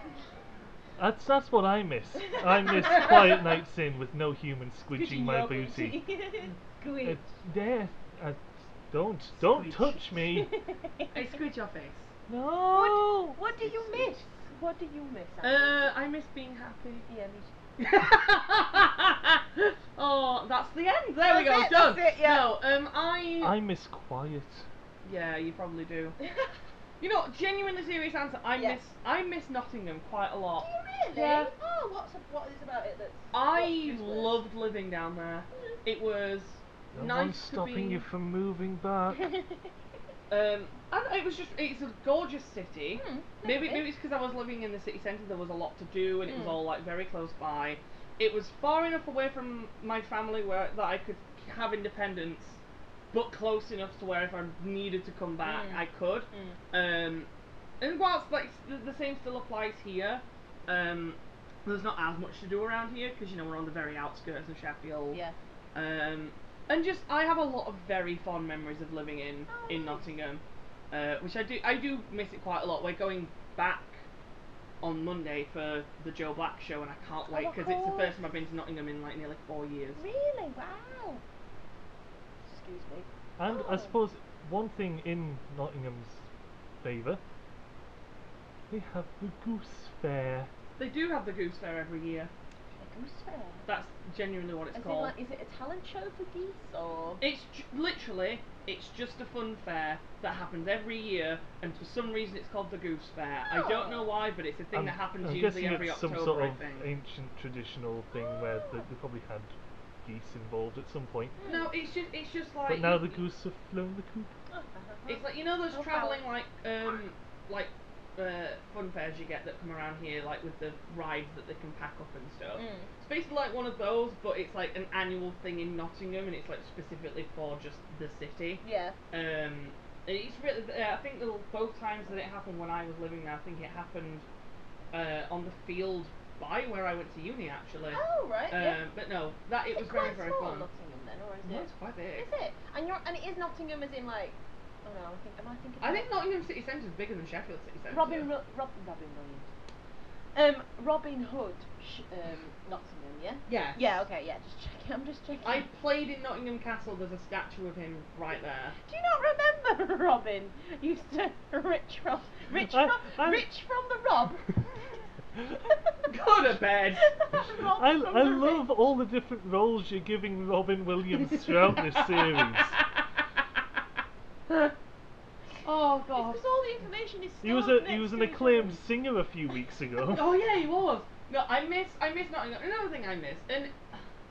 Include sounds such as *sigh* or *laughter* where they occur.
That's that's what I miss. *laughs* I miss quiet nights in with no human squidging Squeezing my your booty. *laughs* Squeeze. It's there. I, don't don't Squeeze. touch *laughs* *laughs* me. I squidge your face. No. Oh, What do you miss? What do you miss? Andy? Uh, I miss being happy. yeah, me *laughs* too. oh, that's the end. There we go. That's it, done. that's it, yeah. No, um, I. I miss quiet. Yeah, you probably do. You know, genuinely serious answer. I Yeah. miss. I miss Nottingham quite a lot. Do you really? Yeah. Oh, what's what is about it that's? I what's useless? loved living down there. It was No nice one's to stopping be. Oh. you from moving *laughs* back. Mm. *laughs* *laughs* Um, and it was just. It's a gorgeous city. Hmm, Maybe maybe it's because I was living in the city centre. There was a lot to do, and it was Mm. all like very close by. It was far enough away from my family where that I could have independence, but close enough to where if I needed to come back, Mm. I could. Mm. Um, and whilst like s- the, the same still applies here, um, there's not as much to do around here because you know we're on the very outskirts of Sheffield. Yeah. Um, and just I have a lot of very fond memories of living in Oh, in nice. Nottingham, uh, which I do I do miss it quite a lot. We're going back on Monday for the Joe Black show, and I can't Oh, wait of because it's the course. first time I've been to Nottingham in like nearly four years. Really? Wow. Excuse me. And Oh. I suppose one thing in Nottingham's favour, they have the goose fair. They do have the Goose Fair every year. A goose fair. That's genuinely what it's As in, called. like, is it a talent show for geese or? It's ju- literally, it's just a fun fair that happens every year, and for some reason it's called the Goose Fair. I don't know Oh. why, but it's a thing I'm, that happens I'm usually guessing every it's October. some sort I of think. ancient traditional thing where they, they probably had geese involved at some point. No, it's just, it's just like. But now you- the you- goose have flown the coop. It's like you know those Oh, traveling wow. like um like uh, fun fairs you get that come around here like with the rides that they can pack up and stuff. Mm. It's basically like one of those, but it's like an annual thing in Nottingham, and it's like specifically for just the city. Yeah. Um, it's really. Uh, I think the, both times that it happened when I was living there, I think it happened uh, on the field by where I went to uni actually. Oh right. yeah. Um, but no, that it Is was very quite very small fun. Nottingham then, or is No, it? it's quite big. Is it? And you're and it is Nottingham as in like. Oh no, I think am I thinking? I of- think Nottingham City Centre is bigger than Sheffield City Centre. Robin Ru- Rob- Robin Williams. Um, Robin Hood, sh- um, Nottingham, yeah. Yes. Yeah. Okay. Yeah. Just checking. *laughs* I'm just checking. I played in Nottingham Castle. There's a statue of him right there. Do you not remember *laughs* Robin? Used to rich from rich I- from I- rich from the Oh. Rob. Go to *laughs* bed. Rob *laughs* I, from I the love rich. all the different roles you're giving Robin Williams *laughs* throughout this series. oh It's god. *laughs* 'cause all the information is. He was stored a he next was an to each acclaimed other. singer a few weeks ago. Oh yeah, he was. No, I miss. I miss Nottingham. Another thing I miss, and